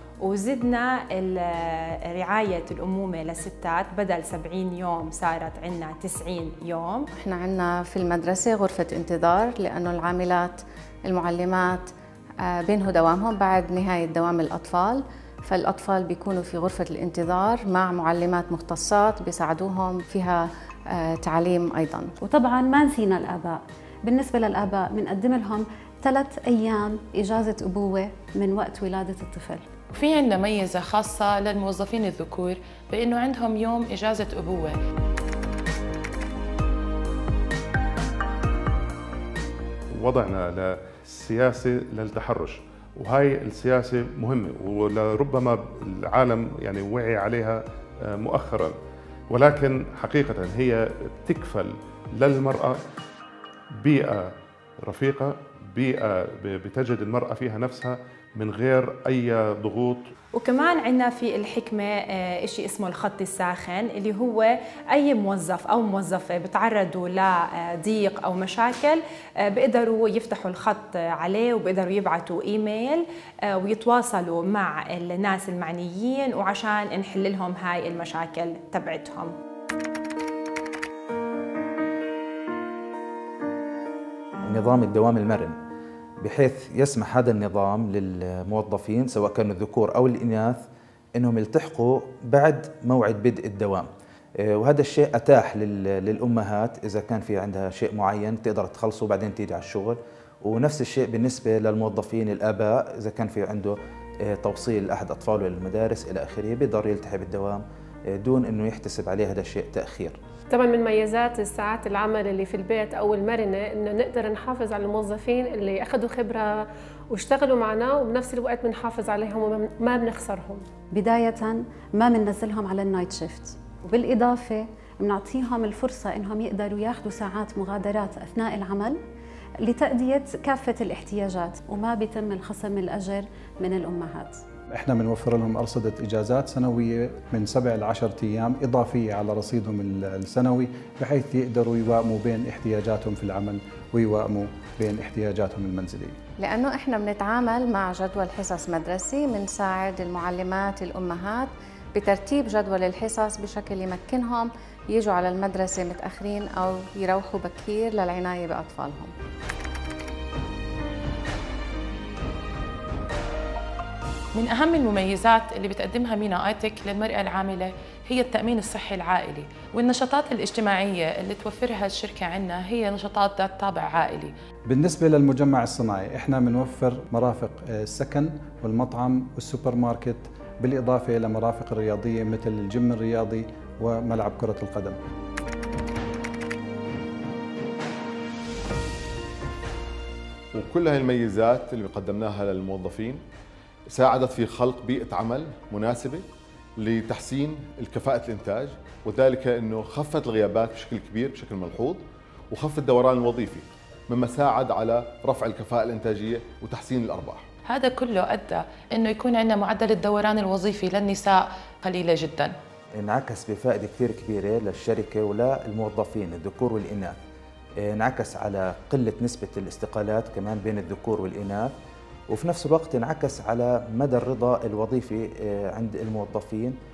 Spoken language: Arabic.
وزدنا رعاية الأمومة للستات بدل 70 يوم صارت عندنا 90 يوم. إحنا عندنا في المدرسة غرفة انتظار لأنه العاملات المعلمات آه، بينهوا دوامهم بعد نهاية دوام الأطفال. فالأطفال بيكونوا في غرفة الانتظار مع معلمات مختصات بيساعدوهم فيها آه، تعليم أيضا. وطبعا ما نسينا الآباء. بالنسبة للآباء بنقدم لهم ثلاث أيام إجازة أبوة من وقت ولادة الطفل. وفي عندنا ميزة خاصة للموظفين الذكور بأنه عندهم يوم إجازة أبوة. وضعنا للسياسة للتحرش وهي السياسة مهمة ولربما العالم يعني وعي عليها آه، مؤخرا. ولكن حقيقة هي تكفل للمرأة بيئة رفيقة بيئة بتجد المرأة فيها نفسها من غير أي ضغوط. وكمان عندنا في الحكمة آه، شيء اسمه الخط الساخن اللي هو أي موظف أو موظفة بتعرضوا لضيق أو مشاكل آه، بيقدروا يفتحوا الخط عليه وبيقدروا يبعثوا إيميل آه، ويتواصلوا مع الناس المعنيين وعشان نحل لهم هاي المشاكل تبعتهم. نظام الدوام المرن بحيث يسمح هذا النظام للموظفين سواء كانوا الذكور أو الإناث أنهم يلتحقوا بعد موعد بدء الدوام. آه، وهذا الشيء أتاح للأمهات إذا كان في عندها شيء معين تقدر تخلصه بعدين تيجي على الشغل. ونفس الشيء بالنسبة للموظفين الآباء إذا كان في عنده آه، توصيل أحد أطفاله للمدارس إلى آخره بيقدر يلتحق بالدوام. دون أنه يحتسب عليه هذا الشيء تأخير. طبعا من ميزات الساعات العمل اللي في البيت أو المرنة إنه نقدر نحافظ على الموظفين اللي أخذوا خبرة واشتغلوا معنا وبنفس الوقت بنحافظ عليهم وما بنخسرهم. بداية ما بننزلهم على النايت شيفت وبالإضافة بنعطيهم الفرصة إنهم يقدروا ياخذوا ساعات مغادرات أثناء العمل لتأدية كافة الاحتياجات وما بيتم الخصم الأجر من الأمهات. إحنا بنوفر لهم أرصدة إجازات سنوية من سبع ل 10 أيام إضافية على رصيدهم السنوي بحيث يقدروا يوائموا بين احتياجاتهم في العمل ويوائموا بين احتياجاتهم المنزلية. لأنه إحنا بنتعامل مع جدول حصص مدرسي بنساعد المعلمات الأمهات بترتيب جدول الحصص بشكل يمكنهم يجوا على المدرسة متأخرين أو يروحوا بكير للعناية بأطفالهم. من أهم المميزات اللي بتقدمها مينا آيتك للمرأة العاملة هي التأمين الصحي العائلي والنشاطات الاجتماعية اللي توفرها الشركة عنا هي نشاطات ذات طابع عائلي. بالنسبة للمجمع الصناعي إحنا بنوفر مرافق السكن والمطعم والسوبر ماركت بالإضافة إلى مرافق الرياضية مثل الجيم الرياضي وملعب كرة القدم. وكل هاي الميزات اللي قدمناها للموظفين ساعدت في خلق بيئة عمل مناسبة لتحسين الكفاءة الإنتاج وذلك أنه خفت الغيابات بشكل كبير بشكل ملحوظ وخفت الدوران الوظيفي مما ساعد على رفع الكفاءة الإنتاجية وتحسين الأرباح. هذا كله أدى أنه يكون عندنا معدل الدوران الوظيفي للنساء قليلة جدا. انعكس بفائدة كثير كبيرة للشركة وللموظفين الذكور والإناث. انعكس على قلة نسبة الاستقالات كمان بين الذكور والإناث. وفي نفس الوقت انعكس على مدى الرضا الوظيفي آه، عند الموظفين.